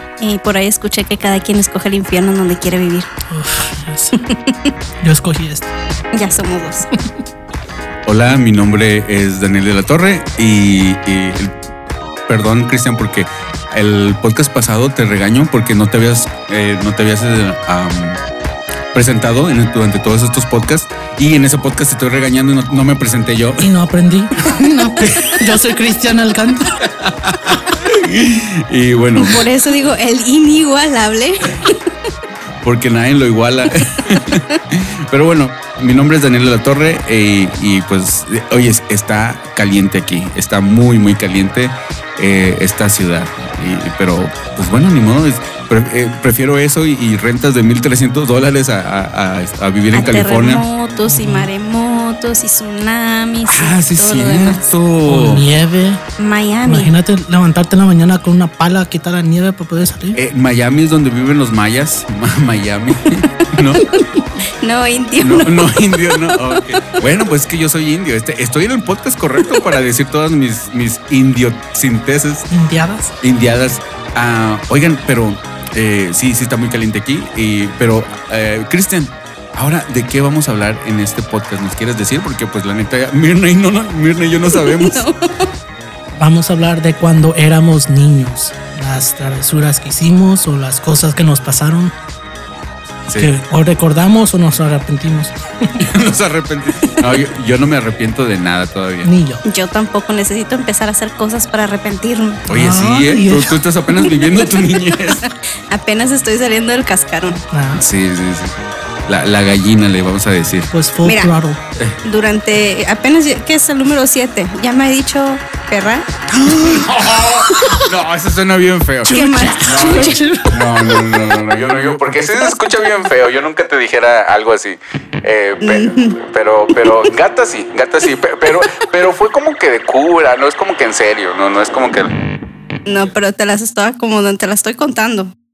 Y por ahí escuché que cada quien escoge el infierno donde quiere vivir. Uf, ya sé. Yo escogí este. Ya somos dos. Hola, mi nombre es Daniel de la Torre y, y- perdón Cristian porque el podcast pasado te regaño porque no te habías, eh, no te habías eh, am, presentado en- durante todos estos podcasts y en ese podcast te estoy regañando y no, no me presenté yo. Y no aprendí. No. Yo soy Cristian Alcántara. Y bueno, Por eso digo el inigualable. porque nadie lo iguala. Pero bueno, mi nombre es Daniel de la Torre eh, y, pues, eh, oye, es- está caliente aquí, está muy, muy caliente eh, esta ciudad. Y- pero, pues bueno, ni modo, es- pre- eh, prefiero eso y, y rentas de 1.300 dólares a, a- a- a vivir en A California. Terremotos y maremotos y tsunamis. Ah, y sí, todo lo demás. Oh, cierto. Con nieve. Miami. Imagínate levantarte en la mañana con una pala, quitar la nieve para poder salir. Eh, Miami es donde viven los mayas. Ma- Miami. ¿No? No, indio. No, no, indio, no. ok. Bueno, pues es que yo soy indio. Este, estoy en el podcast correcto para decir todas mis, mis indiosinteses, Indiadas. indiadas. Ah, oigan, pero eh, sí, sí está muy caliente aquí. Y, pero, eh, Cristian, ahora, ¿de qué vamos a hablar en este podcast? ¿Nos quieres decir? Porque, pues, la neta, Mirna y, no, no- Mirna y yo no sabemos. Vamos a hablar de cuando éramos niños. Las travesuras que hicimos o las cosas que nos pasaron. Sí, Que o recordamos o nos arrepentimos. nos arrepentimos. No, yo, yo no me arrepiento de nada todavía. Ni yo. Yo tampoco necesito empezar a hacer cosas para arrepentirme. Oye, sí, ¿eh? Ay, Tú, eso. tú estás apenas viviendo tu niñez. Apenas estoy saliendo del cascarón. Ah, Sí, sí, sí. La, la gallina, le vamos a decir. pues full Mira. throttle. Durante apenas, que es el número 7, ya me ha dicho perra. No, eso suena bien feo. ¿Qué más? No, no, no, no, no, yo no, yo, porque sí se escucha bien feo. Yo nunca te dijera algo así. Eh, pe- pero, pero, gata sí, gata sí, pe- pero, pero fue como que de cura, no es como que en serio, no, no es como que. No, pero te las estaba como te las estoy contando.